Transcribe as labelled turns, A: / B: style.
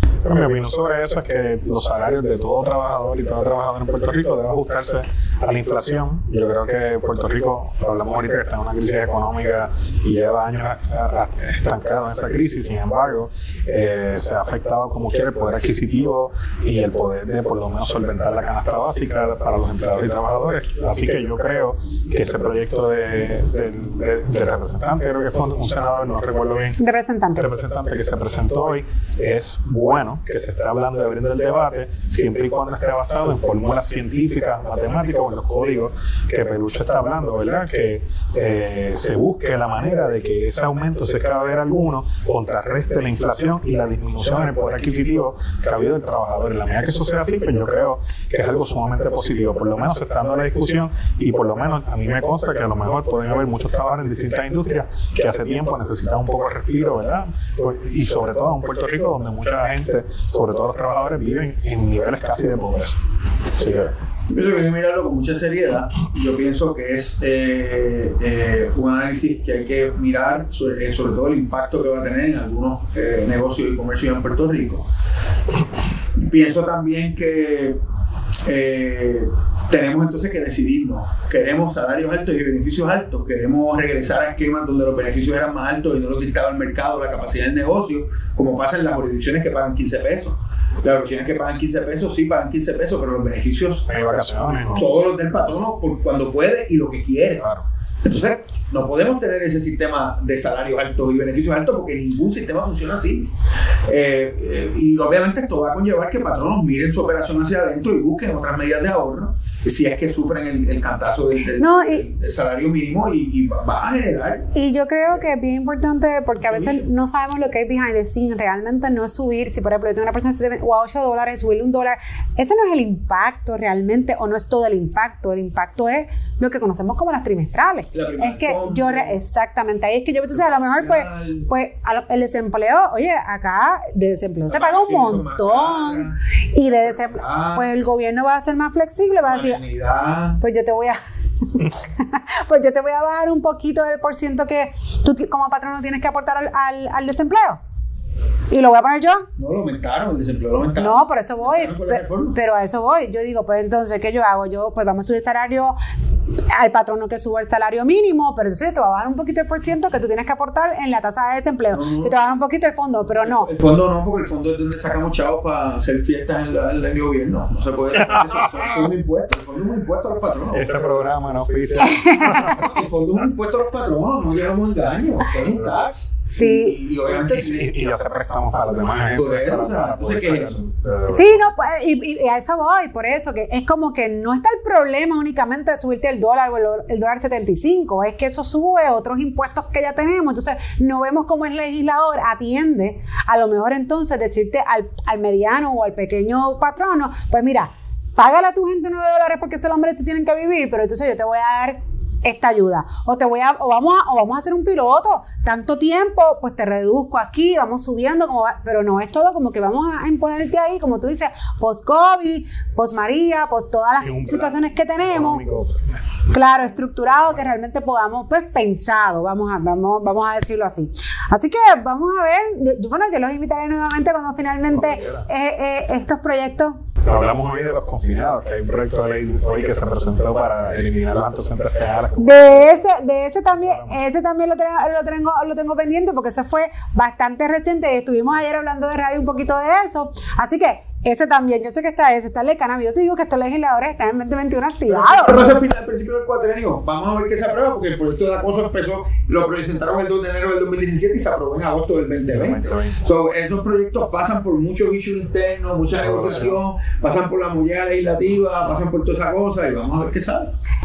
A: Pero mi opinión sobre eso es que los salarios de todo trabajador y toda trabajadora en Puerto Rico deben ajustarse a la inflación. Yo creo que Puerto Rico hablamos ahorita que está en una crisis económica y lleva años estancado en esa crisis, sin embargo, eh, se ha afectado como quiere el poder adquisitivo y el poder de por lo menos solventar la canasta básica para los empleados y trabajadores. Así que yo creo que ese proyecto de, representante, creo que fue un senador, no recuerdo bien,
B: representante.
A: representante que se presentó hoy, es bueno que se esté hablando de abrir el debate, siempre y cuando esté basado en fórmulas científicas, matemáticas o en los códigos que Peluche está hablando, ¿verdad? que eh, se busque la manera de que ese aumento, si es que va a haber alguno, contrarreste la inflación y la disminución en el poder adquisitivo que ha habido del trabajador. En la medida que eso sea así, pues yo creo que es algo sumamente positivo. Por lo menos se está dando la discusión y por lo menos a mí me consta que a lo mejor pueden haber muchos trabajadores en distintas industrias que hace tiempo necesitan un poco de respiro, ¿verdad? Pues, y sobre todo en Puerto Rico, donde mucha gente, sobre todo los trabajadores, viven en niveles casi de pobreza. Así
C: yo pienso que hay que mirarlo con mucha seriedad. Yo pienso que es eh, eh, un análisis que hay que mirar, sobre, eh, sobre, todo el impacto que va a tener en algunos negocios y comercios en Puerto Rico. Pienso también que tenemos entonces que decidirnos. Queremos salarios altos y beneficios altos. Queremos regresar a esquemas donde los beneficios eran más altos y no los dictaba el mercado, la capacidad del negocio, como pasa en las jurisdicciones que pagan 15 pesos. Las oficinas que pagan 15 pesos, sí pagan 15 pesos, pero los beneficios
A: Hay vacaciones,
C: todos los del patrono por cuando puede y lo que quiere. Entonces, no podemos tener ese sistema de salarios altos y beneficios altos porque ningún sistema funciona así. Eh, eh, y obviamente esto va a conllevar que patronos miren su operación hacia adentro y busquen otras medidas de ahorro si es que sufren el, cantazo del, salario mínimo y, va a generar.
B: Y yo creo que es bien importante porque a veces no sabemos lo que hay behind the scenes. Realmente no es subir, si por ejemplo yo tengo una persona o a 8 dólares, subirle un dólar. Ese no es el impacto realmente, o no es todo el impacto. El impacto es lo que conocemos como las trimestrales. es que yo, exactamente, ahí es que yo, entonces a lo mejor pues, pues el desempleo, oye, acá de desempleo se paga un montón. Y de desempleo, pues el gobierno va a ser más flexible, va a decir, pues yo te voy a pues yo te voy a bajar un poquito del por ciento que tú como patrono tienes que aportar al, al desempleo. ¿Y lo voy a poner yo?
C: No, lo aumentaron, el desempleo lo aumentaron.
B: No, por eso voy. Pero, a eso voy. Yo digo, pues entonces, ¿qué yo hago? Yo, pues vamos a subir el salario al patrono que suba el salario mínimo, pero entonces te va a bajar un poquito el por ciento que tú tienes que aportar en la tasa de desempleo. te va a dar un poquito el fondo, pero no.
C: El, fondo no, porque el fondo es donde sacamos chavos para hacer fiestas en, el gobierno. No se puede. Eso, es un impuesto. El fondo es un impuesto a los patronos.
A: Este programa no oficia.
C: el fondo es un impuesto a los patronos, no llevamos engaño. Es un tax.
B: Sí.
C: Y, obviamente
A: sí. Y, se prestamos para los demás.
B: Sí, no, pues, y, a eso voy, por eso, que es como que no está el problema únicamente de subirte el dólar o el, dólar 75, es que eso sube otros impuestos que ya tenemos. Entonces, no vemos cómo el legislador atiende a lo mejor entonces decirte al, al mediano o al pequeño patrono, pues mira, págale a tu gente 9 dólares porque ese hombre se tienen que vivir, pero entonces yo te voy a dar esta ayuda. O te voy a, o vamos a, o vamos a hacer un piloto, tanto tiempo, pues te reduzco aquí, vamos subiendo, como pero no es todo como que vamos a imponerte ahí, como tú dices, post-COVID, post-María, post todas las situaciones que tenemos. Claro, estructurado, que realmente podamos, pues pensado, vamos a, vamos, vamos a decirlo así. Así que vamos a ver, bueno, yo los invitaré nuevamente cuando finalmente eh, eh, estos proyectos
A: Hablamos hoy de los confinados, que hay un proyecto de ley hoy que se presentó para eliminar centros teatrales.
B: De ese, de ese también, ese también lo, tengo, lo, tengo, lo tengo pendiente porque eso fue bastante reciente. Estuvimos ayer hablando de radio un poquito de eso. Así que ese también, yo sé que está ese, está el de cannabis. Yo te digo que estos legisladores están en 2021 activados.
C: Pero al final, al principio del cuatrenio. Vamos a ver qué se aprueba, porque el proyecto de acoso empezó, lo presentaron el 2 de enero del 2017 y se aprobó en agosto del 2020. So, esos proyectos pasan por muchos issues internos, mucha negociación, pasan por la muñeca legislativa, pasan por toda esa cosa y vamos a ver qué sale.